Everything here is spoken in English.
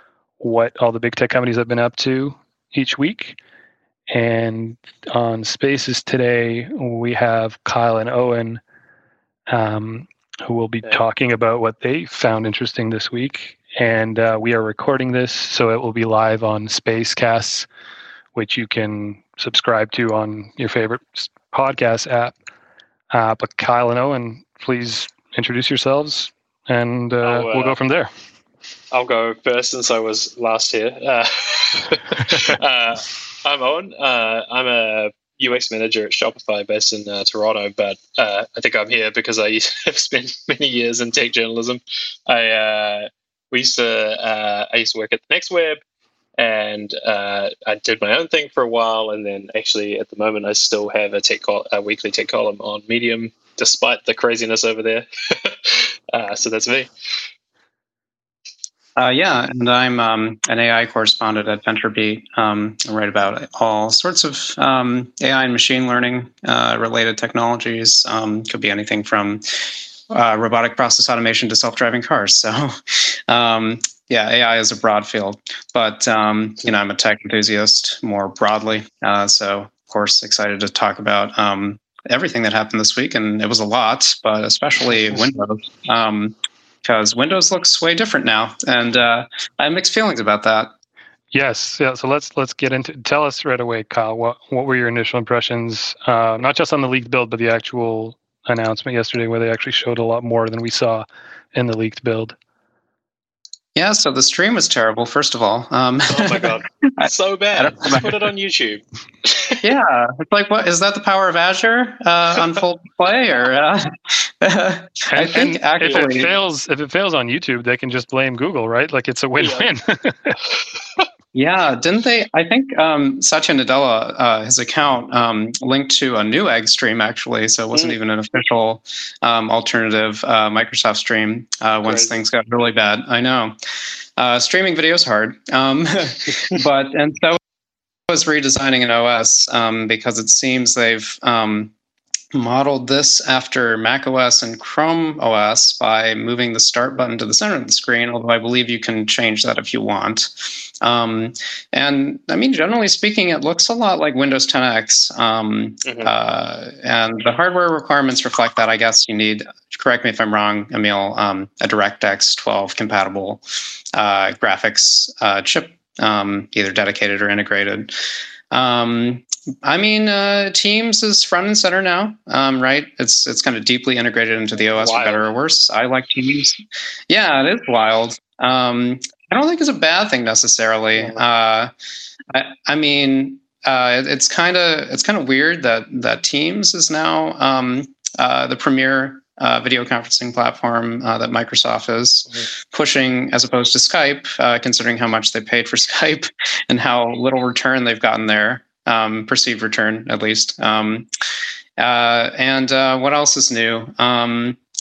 what all the big tech companies have been up to each week. And on Spaces today, we have Kyle and Owen, um, who will be talking about what they found interesting this week and uh, we are recording this, so it will be live on Spacecasts, which you can subscribe to on your favorite podcast app. Uh, but Kyle and Owen, please introduce yourselves, and uh, uh, we'll go from there. I'll go first since I was last here. Uh, uh, I'm Owen. Uh, I'm a UX manager at Shopify based in Toronto, but I think I'm here because I have spent many years in tech journalism. I we used to uh, I used to work at the Next Web, and uh, I did my own thing for a while, and then actually at the moment I still have a tech col- a weekly tech column on Medium, despite the craziness over there. uh, so that's me. Uh, yeah, and I'm um, an AI correspondent at VentureBeat. Um, I write about all sorts of um, AI and machine learning uh, related technologies. Um, could be anything from uh, robotic process automation to self-driving cars. So, um, yeah, AI is a broad field, but um, you know, I'm a tech enthusiast more broadly. Uh, so, of course, excited to talk about um, everything that happened this week, and it was a lot, but especially Windows, because um, Windows looks way different now, and uh, I have mixed feelings about that. Yes, yeah. So let's let's get into. Tell us right away, Kyle. What what were your initial impressions? Uh, not just on the leaked build, but the actual announcement yesterday where they actually showed a lot more than we saw in the leaked build. Yeah, so the stream was terrible. First of all, um, oh my god, so bad. Just put it on YouTube. yeah, it's like, what is that? The power of Azure uh, on full play, or uh, I think actually, if it fails, if it fails on YouTube, they can just blame Google, right? Like it's a win-win. Yeah. Yeah, didn't they? I think um, Satya Nadella, uh, his account um, linked to a new egg stream actually, so it wasn't mm. even an official um, alternative uh, Microsoft stream uh, once Crazy. things got really bad. I know. Uh, streaming video is hard, um, but and so was redesigning an OS um, because it seems they've um, modeled this after Mac OS and Chrome OS by moving the start button to the center of the screen, although I believe you can change that if you want. Um, and I mean, generally speaking, it looks a lot like Windows 10X. Um, mm-hmm. uh, and the hardware requirements reflect that. I guess you need, correct me if I'm wrong, Emil, um, a DirectX 12 compatible uh, graphics uh, chip, um, either dedicated or integrated. Um, I mean, uh, Teams is front and center now, um, right? It's it's kind of deeply integrated into the OS, wild. for better or worse. I like Teams. Yeah, it is wild. Um, I don't think it's a bad thing necessarily. Uh, I, I, mean, uh, it, it's kind of it's kind of weird that that Teams is now um, uh, the premier uh, video conferencing platform uh, that Microsoft is mm-hmm. pushing, as opposed to Skype, uh, considering how much they paid for Skype and how little return they've gotten there, um, perceived return at least. Um, uh, and uh, what else is new? Um,